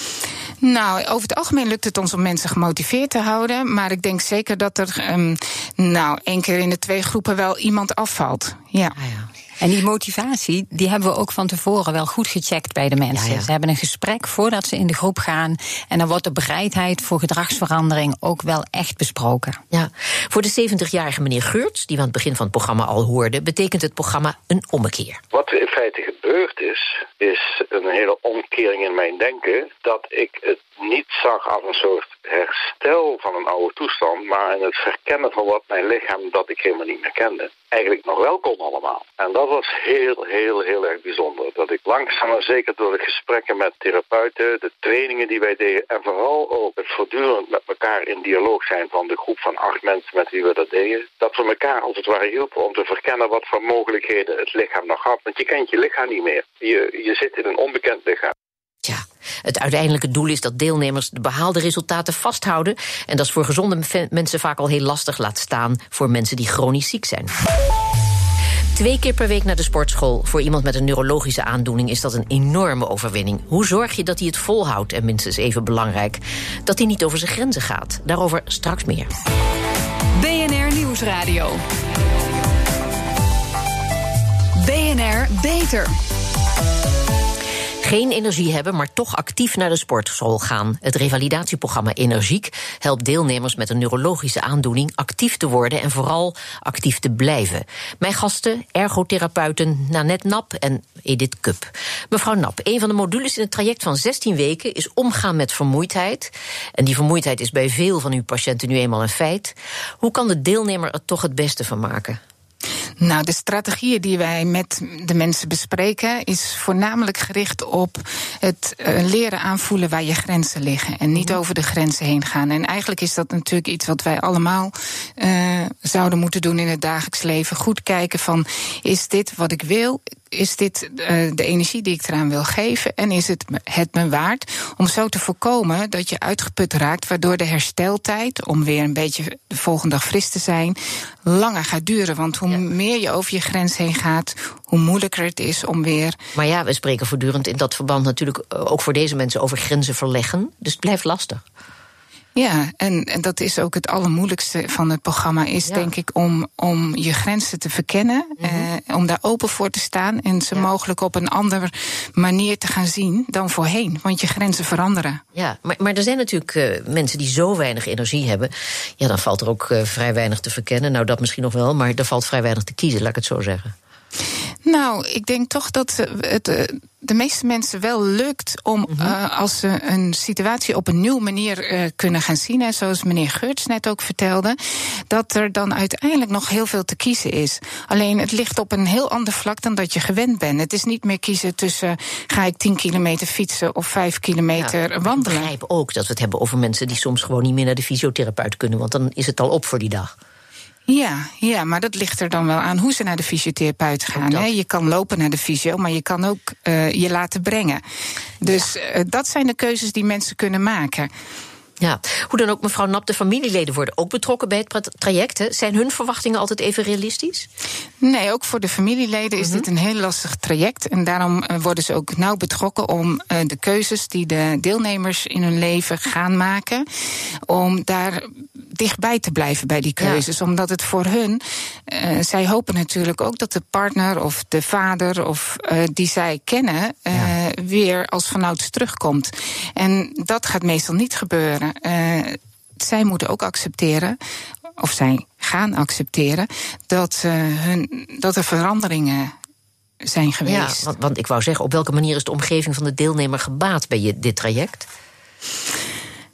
Nou, over het algemeen lukt het ons om mensen gemotiveerd te houden. Maar ik denk zeker dat er, um, nou, één keer in de twee groepen wel iemand afvalt. Ja. Ah, ja. En die motivatie, die hebben we ook van tevoren wel goed gecheckt bij de mensen. Ja, ja. Ze hebben een gesprek voordat ze in de groep gaan. En dan wordt de bereidheid voor gedragsverandering ook wel echt besproken. Ja. Voor de 70-jarige meneer Geurts, die we aan het begin van het programma al hoorden, betekent het programma een ommekeer. Wat er in feite gebeurd is, is een hele omkering in mijn denken. Dat ik het niet zag als een soort herstel van een oude toestand, maar in het verkennen van wat mijn lichaam dat ik helemaal niet meer kende. Eigenlijk nog wel kon allemaal. En dat was heel, heel, heel erg bijzonder. Dat ik langzaam maar zeker door de gesprekken met therapeuten, de trainingen die wij deden en vooral ook het voortdurend met elkaar in dialoog zijn van de groep van acht mensen met wie we dat deden, dat we elkaar als het ware hielpen om te verkennen wat voor mogelijkheden het lichaam nog had. Want je kent je lichaam niet meer. Je, je zit in een onbekend lichaam. Het uiteindelijke doel is dat deelnemers de behaalde resultaten vasthouden. En dat is voor gezonde me- mensen vaak al heel lastig, laat staan voor mensen die chronisch ziek zijn. Twee keer per week naar de sportschool. Voor iemand met een neurologische aandoening is dat een enorme overwinning. Hoe zorg je dat hij het volhoudt? En minstens even belangrijk, dat hij niet over zijn grenzen gaat. Daarover straks meer. BNR Nieuwsradio. BNR Beter. Geen energie hebben, maar toch actief naar de sportschool gaan. Het revalidatieprogramma Energiek helpt deelnemers met een neurologische aandoening actief te worden en vooral actief te blijven. Mijn gasten, ergotherapeuten Nanette Nap en Edith Kup. Mevrouw Nap, een van de modules in het traject van 16 weken is omgaan met vermoeidheid. En die vermoeidheid is bij veel van uw patiënten nu eenmaal een feit. Hoe kan de deelnemer er toch het beste van maken? Nou, de strategieën die wij met de mensen bespreken, is voornamelijk gericht op het uh, leren aanvoelen waar je grenzen liggen. En niet over de grenzen heen gaan. En eigenlijk is dat natuurlijk iets wat wij allemaal uh, zouden moeten doen in het dagelijks leven. Goed kijken van, is dit wat ik wil? Is dit uh, de energie die ik eraan wil geven? En is het het me waard? Om zo te voorkomen dat je uitgeput raakt, waardoor de hersteltijd, om weer een beetje de volgende dag fris te zijn, langer gaat duren. Want hoe ja. meer je over je grens heen gaat, hoe moeilijker het is om weer. Maar ja, we spreken voortdurend in dat verband natuurlijk ook voor deze mensen over grenzen verleggen. Dus het blijft lastig. Ja, en, en dat is ook het allermoeilijkste van het programma, is ja. denk ik om, om je grenzen te verkennen, mm -hmm. eh, om daar open voor te staan en ze ja. mogelijk op een andere manier te gaan zien dan voorheen, want je grenzen veranderen. Ja, maar, maar er zijn natuurlijk uh, mensen die zo weinig energie hebben, ja, dan valt er ook uh, vrij weinig te verkennen. Nou, dat misschien nog wel, maar er valt vrij weinig te kiezen, laat ik het zo zeggen. Nou, ik denk toch dat het de meeste mensen wel lukt om, mm -hmm. uh, als ze een situatie op een nieuwe manier uh, kunnen gaan zien, en zoals meneer Geurts net ook vertelde, dat er dan uiteindelijk nog heel veel te kiezen is. Alleen het ligt op een heel ander vlak dan dat je gewend bent. Het is niet meer kiezen tussen ga ik 10 kilometer fietsen of 5 kilometer ja, wandelen. Ik begrijp ook dat we het hebben over mensen die soms gewoon niet meer naar de fysiotherapeut kunnen, want dan is het al op voor die dag. Ja, ja, maar dat ligt er dan wel aan hoe ze naar de fysiotherapeut gaan. Hè. Je kan lopen naar de fysio, maar je kan ook uh, je laten brengen. Dus ja. uh, dat zijn de keuzes die mensen kunnen maken. Ja, hoe dan ook, mevrouw Nap, de familieleden worden ook betrokken bij het traject. Hè? Zijn hun verwachtingen altijd even realistisch? Nee, ook voor de familieleden is -hmm. dit een heel lastig traject. En daarom uh, worden ze ook nauw betrokken om uh, de keuzes die de deelnemers in hun leven gaan maken, om daar dichtbij te blijven bij die keuzes. Ja. Omdat het voor hun, uh, zij hopen natuurlijk ook dat de partner of de vader of die zij kennen, ja. weer als vanouds terugkomt. En dat gaat meestal niet gebeuren. Uh, zij moeten ook accepteren, of zij gaan accepteren, dat, uh, hun, dat er veranderingen zijn geweest. Ja, want, want, ik wou zeggen, op welke manier is de omgeving van de deelnemer gebaat bij je, dit traject?